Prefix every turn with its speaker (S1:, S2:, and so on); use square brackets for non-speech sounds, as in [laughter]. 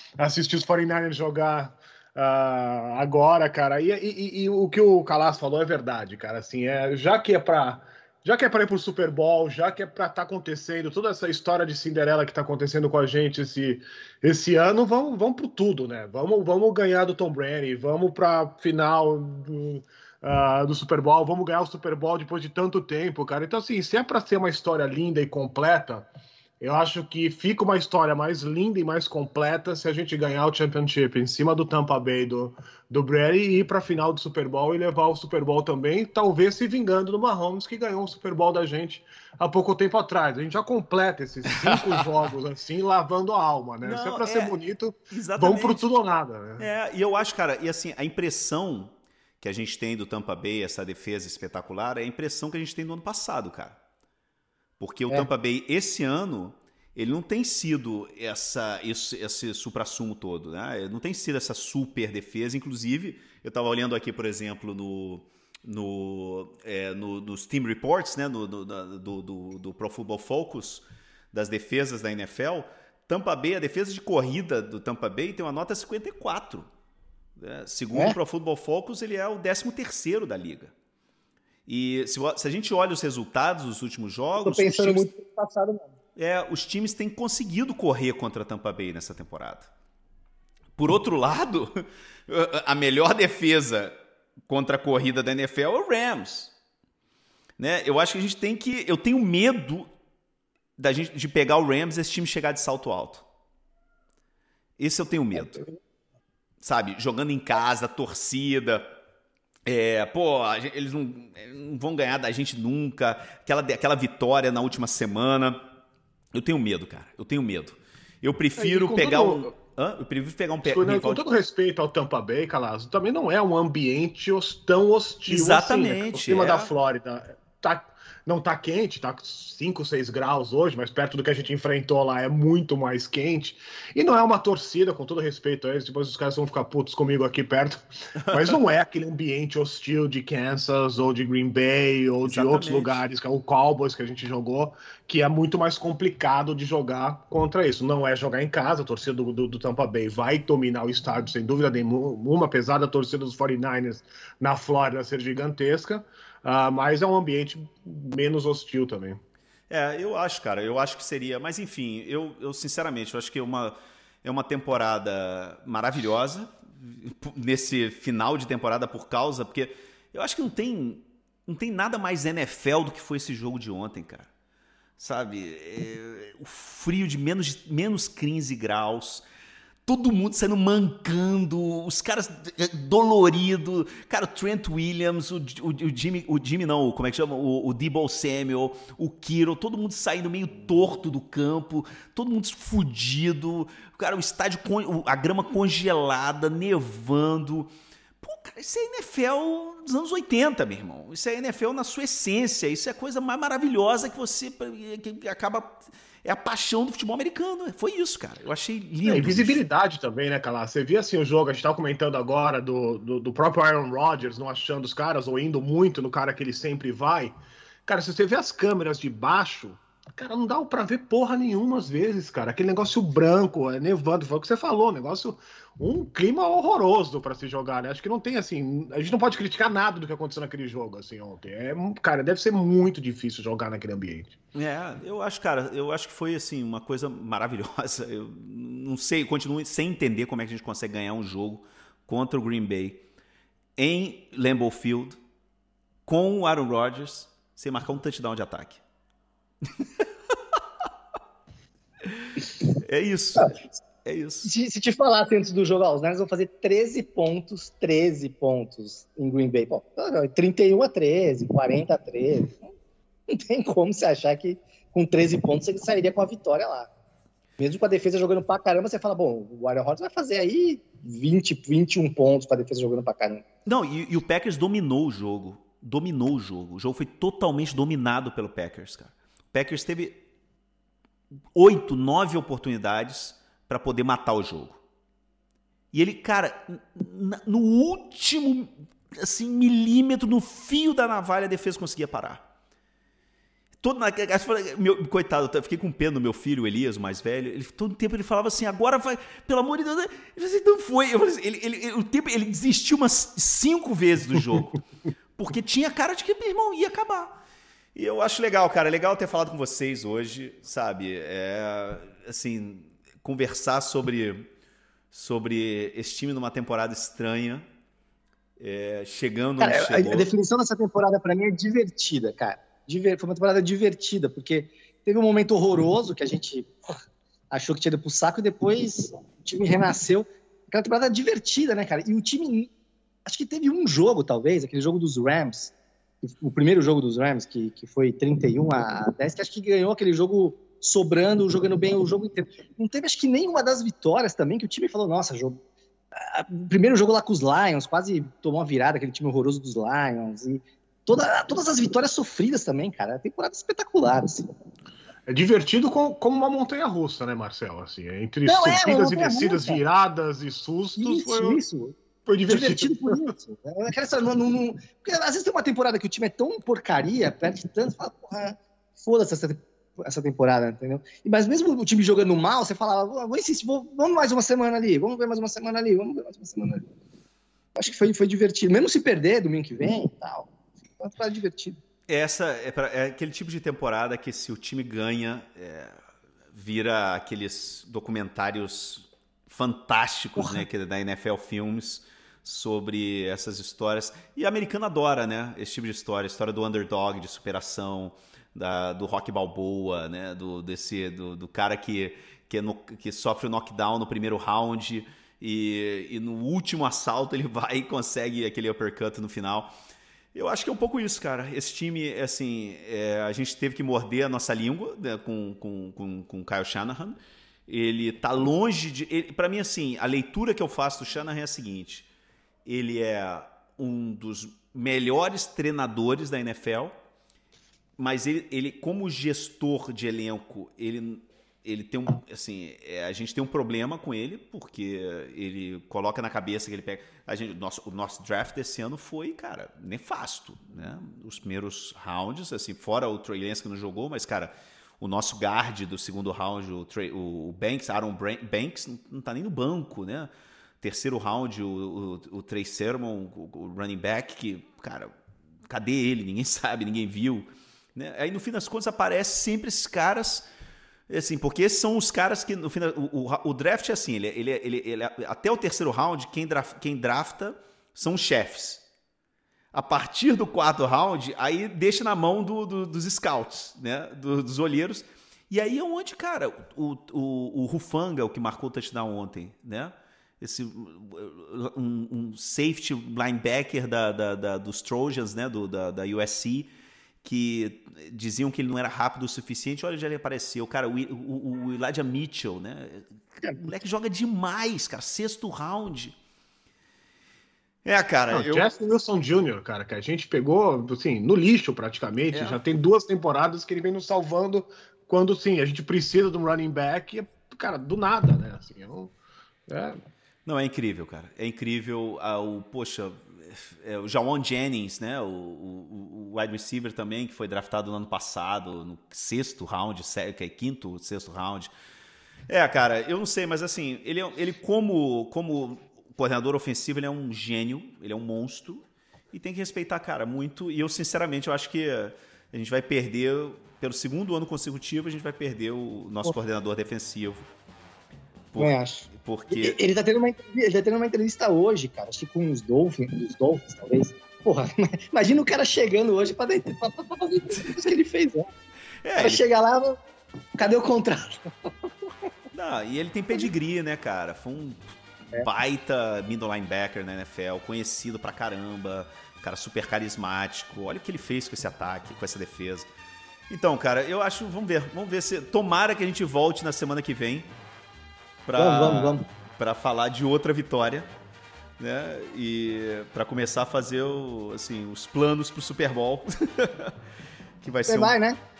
S1: assistir os 49ers jogar uh, agora, cara. E, e, e, o que o Calas falou é verdade, cara, assim, é, já que é para já que é para ir para o Super Bowl, já que é para estar tá acontecendo toda essa história de Cinderela que está acontecendo com a gente esse, esse ano, vamos, vamos para tudo, né? Vamos, vamos ganhar do Tom Brady, vamos para final do, uh, do Super Bowl, vamos ganhar o Super Bowl depois de tanto tempo, cara. Então, assim, se é para ser uma história linda e completa, eu acho que fica uma história mais linda e mais completa se a gente ganhar o Championship em cima do Tampa Bay do, do Brady e ir para a final do Super Bowl e levar o Super Bowl também, talvez se vingando do Mahomes que ganhou o Super Bowl da gente há pouco tempo atrás. A gente já completa esses cinco [laughs] jogos assim, lavando a alma, né? Não, se é para é, ser bonito, exatamente. vamos pro tudo ou nada. Né?
S2: É, e eu acho, cara, e assim, a impressão que a gente tem do Tampa Bay, essa defesa espetacular, é a impressão que a gente tem do ano passado, cara. Porque o é. Tampa Bay, esse ano, ele não tem sido essa, esse, esse supra-sumo todo. Né? Ele não tem sido essa super defesa. Inclusive, eu estava olhando aqui, por exemplo, no, no, é, no, nos Team Reports né? No, do, do, do, do Pro Football Focus, das defesas da NFL. Tampa Bay, a defesa de corrida do Tampa Bay tem uma nota 54. Né? Segundo é? o Pro Football Focus, ele é o 13 terceiro da liga. E se, se, a gente olha os resultados dos últimos jogos.
S3: Estou pensando times, muito no passado mesmo.
S2: É, os times têm conseguido correr contra a Tampa Bay nessa temporada. Por outro lado, [laughs] a melhor defesa contra a corrida da NFL é o Rams. Né? Eu acho que a gente tem que. Eu tenho medo da gente, de pegar o Rams e esse time chegar de salto alto. Esse eu tenho medo. Sabe, jogando em casa, torcida. É, pô, eles não, não, vão ganhar da gente nunca. Aquela, aquela vitória na última semana. Eu tenho medo, cara. Eu tenho medo. Eu prefiro é, pegar todo... um. Hã? Eu prefiro pegar um pé.
S1: Com todo respeito ao Tampa Bay, Calazo, também não é um ambiente tão hostil
S2: Exatamente,
S1: assim, né? O clima é. da Flórida tá não tá quente, tá 5, 6 graus hoje, mas perto do que a gente enfrentou lá é muito mais quente. E não é uma torcida, com todo respeito a eles, depois os caras vão ficar putos comigo aqui perto, mas não é aquele ambiente hostil de Kansas ou de Green Bay ou Exatamente. de outros lugares, que é o Cowboys que a gente jogou, que é muito mais complicado de jogar contra isso. Não é jogar em casa, a torcida do, do, do Tampa Bay vai dominar o estádio sem dúvida nenhuma, apesar da torcida dos 49ers na Flórida ser gigantesca. Uh, mas é um ambiente menos hostil também.
S2: É, eu acho, cara, eu acho que seria. Mas enfim, eu, eu sinceramente, eu acho que é uma, é uma temporada maravilhosa nesse final de temporada por causa, porque eu acho que não tem, não tem nada mais NFL do que foi esse jogo de ontem, cara. Sabe? É, o frio de menos, menos 15 graus todo mundo saindo mancando, os caras eh, dolorido, cara, o Trent Williams, o, o, o, Jimmy, o Jimmy não, como é que chama? O, o Debo Samuel, o Kiro, todo mundo saindo meio torto do campo, todo mundo fudido, cara, o estádio, a grama congelada, nevando. Cara, isso é NFL dos anos 80, meu irmão. Isso é NFL na sua essência, isso é a coisa mais maravilhosa que você que acaba é a paixão do futebol americano. Foi isso, cara. Eu achei lindo. É,
S1: visibilidade também, né, Calá? Você via assim o jogo, a gente tava comentando agora do, do, do, próprio Aaron Rodgers não achando os caras ou indo muito no cara que ele sempre vai. Cara, se você vê as câmeras de baixo, Cara, não dá pra ver porra nenhuma às vezes, cara. Aquele negócio branco, é nevando, foi o que você falou, negócio. Um clima horroroso para se jogar, né? Acho que não tem assim. A gente não pode criticar nada do que aconteceu naquele jogo, assim, ontem. É, cara, deve ser muito difícil jogar naquele ambiente.
S2: É, eu acho, cara, eu acho que foi, assim, uma coisa maravilhosa. Eu não sei, continuo sem entender como é que a gente consegue ganhar um jogo contra o Green Bay em Lambeau Field com o Aaron Rodgers sem marcar um touchdown de ataque é isso. É isso.
S3: Se, se, te falasse antes do jogo, ó, os Niners vão fazer 13 pontos, 13 pontos em Green Bay. Pô, 31 a 13, 40 a 13. Não tem como você achar que com 13 pontos você sairia com a vitória lá. Mesmo com a defesa jogando pra caramba, você fala, bom, o Aaron Rodgers vai fazer aí 20, 21 pontos com a defesa jogando pra caramba.
S2: Não, e, e o Packers dominou o jogo. Dominou o jogo. O jogo foi totalmente dominado pelo Packers, cara. Packers teve oito, nove oportunidades para poder matar o jogo. E ele, cara, no último assim milímetro, no fio da navalha, a defesa conseguia parar. Todo na, meu, coitado, eu fiquei com pena do meu filho, Elias, o mais velho. Ele, todo tempo ele falava assim: agora vai, pelo amor de Deus. Eu falei, não foi. Assim, ele, ele, o tempo, ele desistiu umas cinco vezes do jogo. [laughs] porque tinha cara de que, meu irmão, ia acabar. E eu acho legal, cara. É legal ter falado com vocês hoje, sabe? É, assim, conversar sobre, sobre esse time numa temporada estranha. É, chegando
S3: cara, a, a, definição dessa temporada para mim é divertida, cara. Diver, foi uma temporada divertida, porque teve um momento horroroso que a gente achou que tinha ido pro saco e depois o time renasceu. Aquela temporada divertida, né, cara? E o time. Acho que teve um jogo, talvez, aquele jogo dos Rams, o primeiro jogo dos Rams, que, que foi 31 a 10, que acho que ganhou aquele jogo sobrando, jogando bem o jogo inteiro. Não teve, acho que, nenhuma das vitórias também, que o time falou, nossa, jogo. Primeiro jogo lá com os Lions, quase tomou uma virada, aquele time horroroso dos Lions. E toda, todas as vitórias sofridas também, cara. Temporada espetacular, assim.
S1: É divertido com, como uma montanha russa, né, Marcelo? Assim, entre Não, é, subidas é, e descidas, viradas e sustos.
S3: Isso, foi... isso. Foi divertido. divertido por isso. É, não, não, não, porque às vezes tem uma temporada que o time é tão porcaria, perde tanto, fala, porra, foda-se essa, essa temporada, entendeu? Mas mesmo o time jogando mal, você fala, vou insistir, vou, vamos mais uma semana ali, vamos ver mais uma semana ali, vamos ver mais uma semana ali. Acho que foi, foi divertido. Mesmo se perder domingo que vem e tal, foi divertido.
S2: Essa é, pra, é, aquele tipo de temporada que se o time ganha, é, vira aqueles documentários fantásticos, Porra. né, que é da NFL Filmes sobre essas histórias. E a americana adora, né? Esse tipo de história, história do underdog, de superação, da, do Rock Balboa, né? Do, desse, do, do cara que, que, é no, que sofre o knockdown no primeiro round e, e no último assalto ele [laughs] vai e consegue aquele uppercut no final. Eu acho que é um pouco isso, cara. Esse time, assim, é, a gente teve que morder a nossa língua né, com, com, com, com o Kyle Shanahan. Ele tá longe de. Para mim, assim, a leitura que eu faço do Shanahan é a seguinte: ele é um dos melhores treinadores da NFL, mas ele, ele como gestor de elenco, ele, ele tem um. Assim, é, a gente tem um problema com ele, porque ele coloca na cabeça que ele pega. A gente, nosso, o nosso draft desse ano foi, cara, nefasto. Né? Os primeiros rounds, assim, fora o Trey Lance que não jogou, mas, cara o nosso guard do segundo round, o, Trey, o Banks, Aaron Banks, não está nem no banco, né? Terceiro round, o, o, o Trey Sermon, o, o, running back, que, cara, cadê ele? Ninguém [laughs] sabe, ninguém viu. Né? Aí, no fim das contas, aparece sempre esses caras, assim, porque esses são os caras que, no fim, o, o, draft é assim, ele, ele, ele, ele, até o terceiro round, quem, quem drafta são os chefes a partir do quarto round, aí deixa na mão do, do, dos scouts, né? Do, dos olheiros. E aí é onde, cara, o, o, o Rufanga, o que marcou o touchdown ontem, né? Esse, um, um safety linebacker da, da, da, dos Trojans, né? Do, da, da USC, que diziam que ele não era rápido o suficiente. Olha, já ele apareceu. Cara, o, o, o Elijah Mitchell, né? O moleque joga demais, cara. Sexto round.
S1: É, cara. Não, eu... Jesse Wilson Jr., cara, que a gente pegou, assim, no lixo praticamente. É. Já tem duas temporadas que ele vem nos salvando quando, sim, a gente precisa de um running back. E, cara, do nada, né? Assim, eu...
S2: é... Não, é incrível, cara. É incrível. Ah, o, poxa, é, o Jawan Jennings, né? O, o, o, wide receiver também, que foi draftado no ano passado, no sexto round, que é quinto, sexto round. É, cara, eu não sei, mas assim, ele, é, ele como, como coordenador ofensivo, ele é um gênio, ele é um monstro. E tem que respeitar, cara, muito. E eu, sinceramente, eu acho que a gente vai perder, pelo segundo ano consecutivo, a gente vai perder o nosso Pô. coordenador defensivo.
S3: Por, eu acho. Porque... Ele tá, tendo uma, ele tá tendo uma entrevista hoje, cara, acho que com os Dolphins, os Dolphins, talvez. Porra, [laughs] imagina o cara chegando hoje pra, pra, pra fazer tudo que ele fez, né? É, ele... chegar lá, cadê o contrato? [laughs]
S2: Não, e ele tem pedigree, né, cara? Foi um é. baita middle linebacker na NFL, conhecido pra caramba, cara super carismático. Olha o que ele fez com esse ataque, com essa defesa. Então, cara, eu acho, vamos ver, vamos ver se tomara que a gente volte na semana que vem para vamos, vamos, vamos. para falar de outra vitória, né? E para começar a fazer o, assim, os planos pro Super Bowl. [laughs] que vai Você ser
S3: um... vai, né?